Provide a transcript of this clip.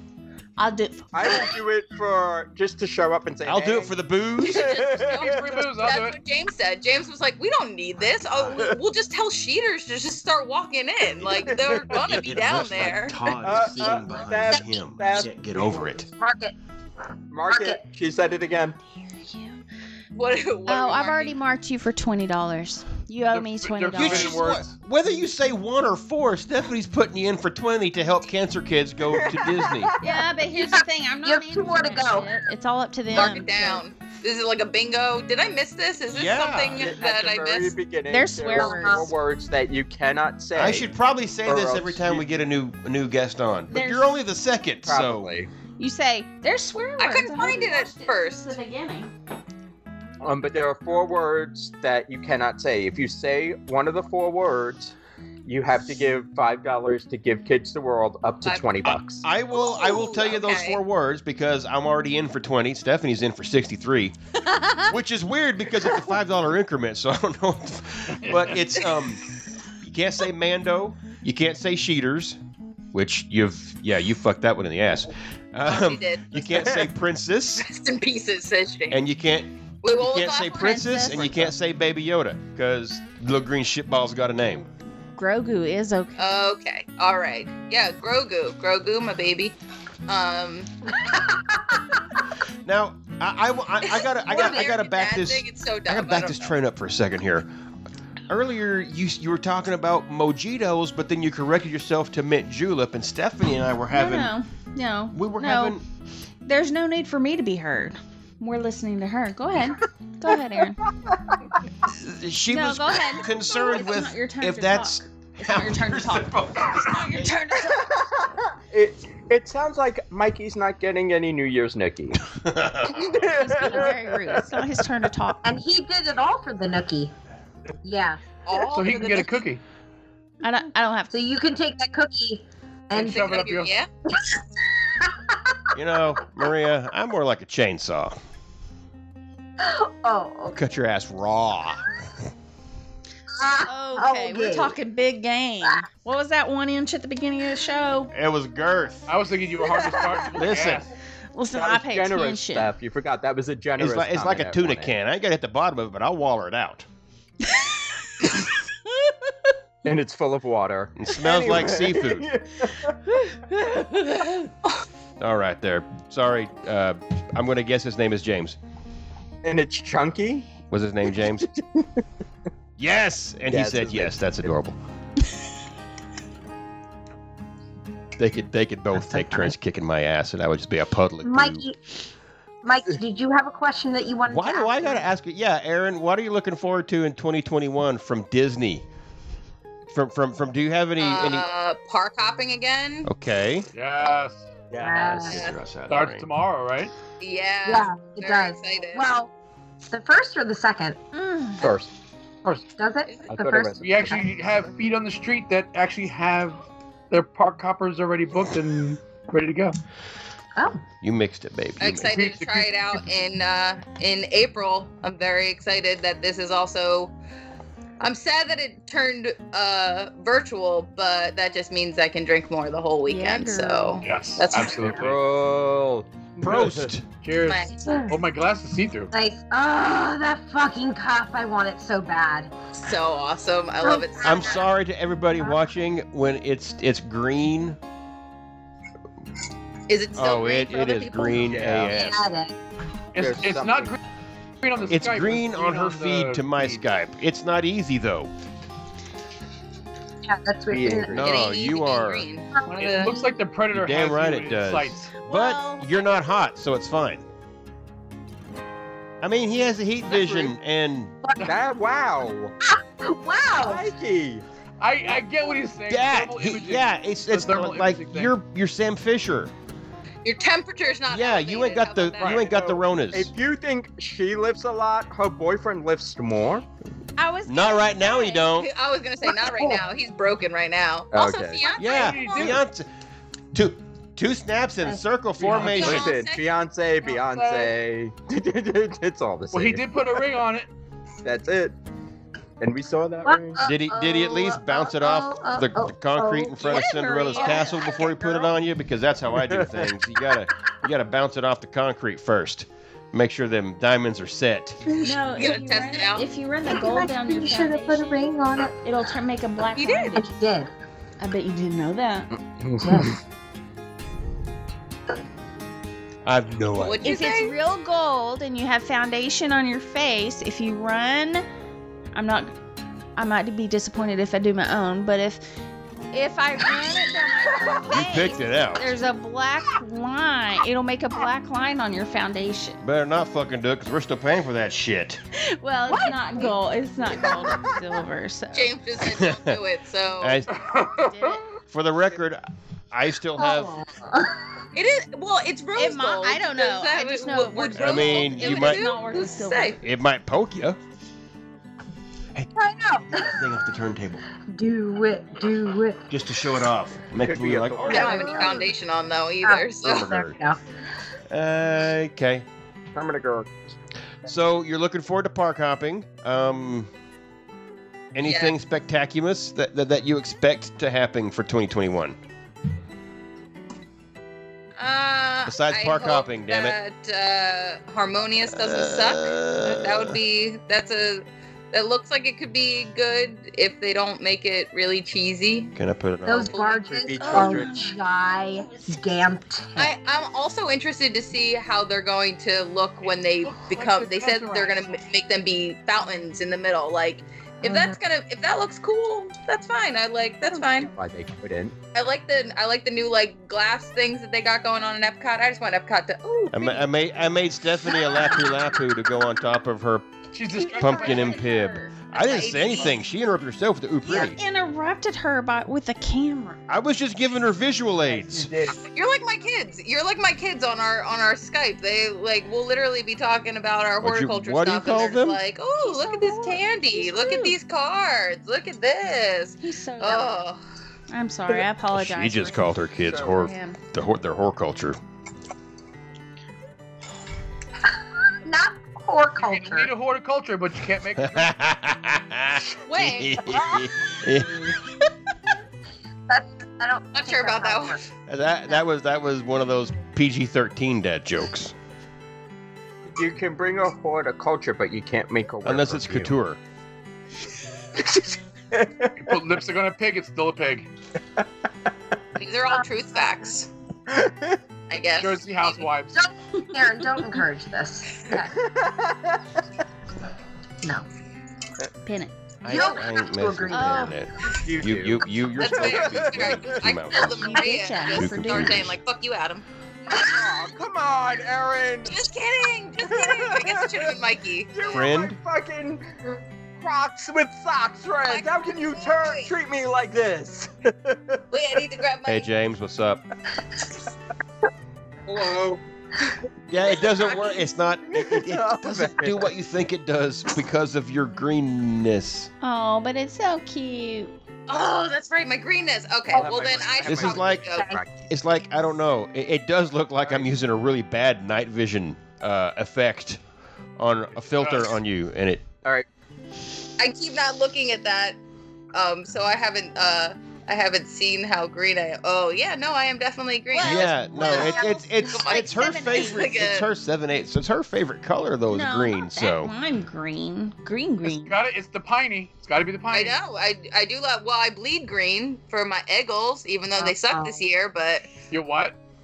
I'll do. I will do it for just to show up and say. I'll do it for the booze. That's what James said. James was like, "We don't need this. Oh, we- we'll just tell Sheeters to just start walking in. Like they're gonna be down there." Todd uh, uh, sitting behind him. Get- Get over it. Market. Mark it. She said it again. What? Oh, I've already marked you for twenty dollars. You owe me twenty You dollars. just- whether you say one or four, Stephanie's putting you in for twenty to help cancer kids go to Disney. Yeah, but here's the thing. I'm not. You have two more to go. It's all up to them. Mark it down. This is like a bingo. Did I miss this? Is this something At that the I very missed? beginning, They're there swear are words. words that you cannot say. I should probably say Or this else every time you- we get a new a new guest on. But There's- you're only the second, Probably. You say there's swear words. I couldn't hope find you it at watched first. since the beginning. Um, but there are four words that you cannot say. If you say one of the four words, you have to give five dollars to give kids the world up to Five- twenty bucks. I will I will tell you those okay. four words because I'm already in for twenty. Stephanie's in for sixty three, which is weird because it's a five dollar increment, so I don't know. But it's um, you can't say Mando, you can't say Sheeters, which you've yeah you fucked that one in the ass. Oh, she Um, did. you can't say Princess, Rest in pieces, says she. and you can't Wait, you what was can't the say last one? Princess, and you can't say Baby Yoda because little green shitball's got a name. Grogu is okay. Okay. All right. Yeah, Grogu. Grogu, my baby. Um, Now I I, I, I gotta I gotta I gotta American back Dad this. thing, It's so dumb. I gotta back don't this know. train up for a second here. Earlier, you you were talking about mojitos, but then you corrected yourself to mint julep, and Stephanie and I were having No, no, no. we were no. having There's no need for me to be heard. We're listening to her. Go ahead. Go ahead, Aaron. she no, was go ahead. concerned It's with not your turn if to that's talk. It's not your turn to talk. It's not your turn to talk. It it sounds like Mikey's not getting any New Year's nookie. He's being very rude. It's not his turn to talk. And he did it all for the nookie. Yeah. All So he for can the get a nookie. cookie. I don't, I don't have So you can take that cookie And and shove it up your. Yeah. you know Maria, I'm more like a chainsaw. oh, Cut your ass raw. ah, Okay, we're Okay. talking big game. What was that one inch at the beginning of the show? It was girth. I was thinking you were hard to start. Listen. Yes. Listen, That I was pay generous attention. stuff. You forgot that was a generous. It's like it's like a comment I tuna wanted. can. I ain't got to hit the bottom of it, but I'll waller it out. and it's full of water. It smells like Anyway. seafood. All right, there. Sorry, uh, I'm gonna guess his name is James. and it's chunky. Was his name James? yes, and Yes, he said his name- yes. That's adorable. they could they could both take turns kicking my ass, and I would just be a puddle of goo. Mikey. Mike, did you have a question that you wanted Why to do I ask? gotta ask? you? Yeah, Aaron, what are you looking forward to in 2021 from Disney? From from from? Do you have any any? Uh, park hopping Oh. again. Okay. Yes. Yes. Starts tomorrow, right? Yeah. Yeah, it Very does. excited. Well, the first or the second? Mm. First, Does it? I The thought I first? We actually have feet on the street that actually have their park hoppers already booked and ready to go. Oh, You mixed it, baby. You I'm mixed it. excited to try it out in uh, in April. I'm very excited that this is also. I'm sad that it turned uh, virtual, but that just means I can drink more the whole weekend. girl. so Yes. That's- absolutely. bro. Prost. Cheers. Right. Oh, my glass is see through. nice. Oh, that fucking cup. I want it so bad. so awesome. I love it. so I'm much. sorry to everybody watching when it's it's green. Is it still oh, green it, for it other is people? green Yeah. AF. Had it. It's, There's it's not something. green on the It's Skype, but green on her the feed to my feed. Skype. It's not easy though. Yeah, that's weird. Yeah. It No, ain't easy you being are- green. It looks like the predator You're damn has right you in it its does. sights. Well- But you're not hot, so it's fine. I mean, he has the heat vision, and That wow, Wow. Mikey. I, I get what he's saying. yeah, Double he- imaging. yeah, it's it's thermal like imaging thing. you're you're Sam Fisher. Your temperature's not. Yeah, you ain't got elevated. the How about you ain't got the Ronas. If you think she lifts a lot, her boyfriend lifts more. I was Not right now, you say- don't. that? I was gonna say not right now. He's broken right now. Also, Okay. fiance. Yeah, Hey, dude. fiance. To Two snaps in circle formation. Listen, Beyonce, Beyonce. it's all the same. Well, he did put a ring on it. That's it. And we saw that ring. Did he did he at least bounce it off the, the concrete in front of Cinderella's castle before he put it on you? Because that's how I do things. You gotta you gotta bounce it off the concrete first. Make sure them diamonds are set. No, if you, test it run, out. if you run the gold down your You should have put a foundation, ring on it. it'll turn, make a black You line. did. But you did. I bet you didn't know that. I've no idea. What'd you If say? it's real gold and you have foundation on your face, if you run, I'm not. I might be disappointed if I do my own, but if if I ran it down my You face, picked it out. there's a black line. It'll make a black line on your foundation. Better not fucking do it, because we're still paying for that shit. Well, it's not gold. It's not gold. It's silver. So. James just said don't do it, so I, Did it? for the record, I still have. it is. Well, it's rose It might- gold. I don't know. Does that- I just know would- it would works. I rose mean, gold you do it might- too? Not worth Who's the to silver. say? It might poke you. I know. Thing off the turntable, Do it. Do it. just to show it off. Make it Could be look a like. door. I "Oh, don't have any foundation on though either. So There we go. Okay. I'm gonna go. So you're looking forward to park hopping. Um, anything spectacular that, that that you expect to happen for 2021? uh, Besides I park hope hopping, damn that, it. Uh, harmonious doesn't suck. That would be. That's a. That looks like it could be good if they don't make it really cheesy. Can I put it on? Those Beach barges Beach are Eldritch. gigantic. I, I'm also interested to see how they're going to look when they become. They said they're going to make them be fountains in the middle. Like, if that's gonna, if that looks cool, that's fine. I like that's fine. Why they couldn't? I like the I like the new like glass things that they got going on in Epcot. I just want Epcot to. Ooh, I, ma- I made I made Stephanie a lapu lapu to go on top of her. She's distracted. Pumpkin and Pib. I didn't say anything. She interrupted herself with the ooh You pretty. interrupted her by with a camera. I was just giving her visual aids. You're like my kids. You're like my kids on our on our Skype. They like will literally be talking about our What'd you- horticulture what do you stuff. call and they're them? just like, oh, look at this candy. Look at these cards. Look at this. He's so. Oh, I'm sorry. I apologize. She just for called her kids So- hor- him. the hor- their horticulture. Not poor You can culture. lead a horticulture, but you can't make. wait. I don't. Not think sure that's about that how it one. works. that that was that was one of those PG-13 dad jokes. You can bring a horticulture, but you can't make a. word Unless it's review. couture. You put lipstick on a pig, it's still a pig. These are all truth facts. I guess. Jersey housewives. Aaron, don't encourage this. Okay. no. Pin it. I, You I ain't messing with the Oh. internet. You, You, you, you, you're That's supposed fair. to be That's fair. with I Mickey called Mouse. them You Maria bitch ass. just for You Darth confused. saying like, "Fuck you, Adam." Aw, come on, Aaron. Just kidding. Just kidding. I guess it should have been Mikey. You Friend? were my fucking Crocs with socks, friend. Like- How can you tur- treat me like this? Wait, I need to grab my. Hey James, what's up? Hello. Yeah, it doesn't work. It's not. It, it- it Oh, doesn't man. do what you think it does because of your greenness. Oh, but it's so cute. Oh, that's right, my greenness. Okay, Oh, well my then I. greenness. should This is probably like- go. It's like I don't know. It, it does look like I'm using a really bad night vision uh, effect on a filter on you, and it. I keep not looking at that, um, so I haven't. Uh, I haven't seen how green I am. Oh yeah, no, I am definitely green. I was- yeah, no, it, it's it's Like it's her seven eighths favorite. again. It's her seven eight. So it's her favorite color though is no, green. not So that lime green, green, It's green. got it. It's the piney. It's got to be the I piney. know. I, I do love. Well, I bleed green for my Eggles, even though they suck this year. But You what?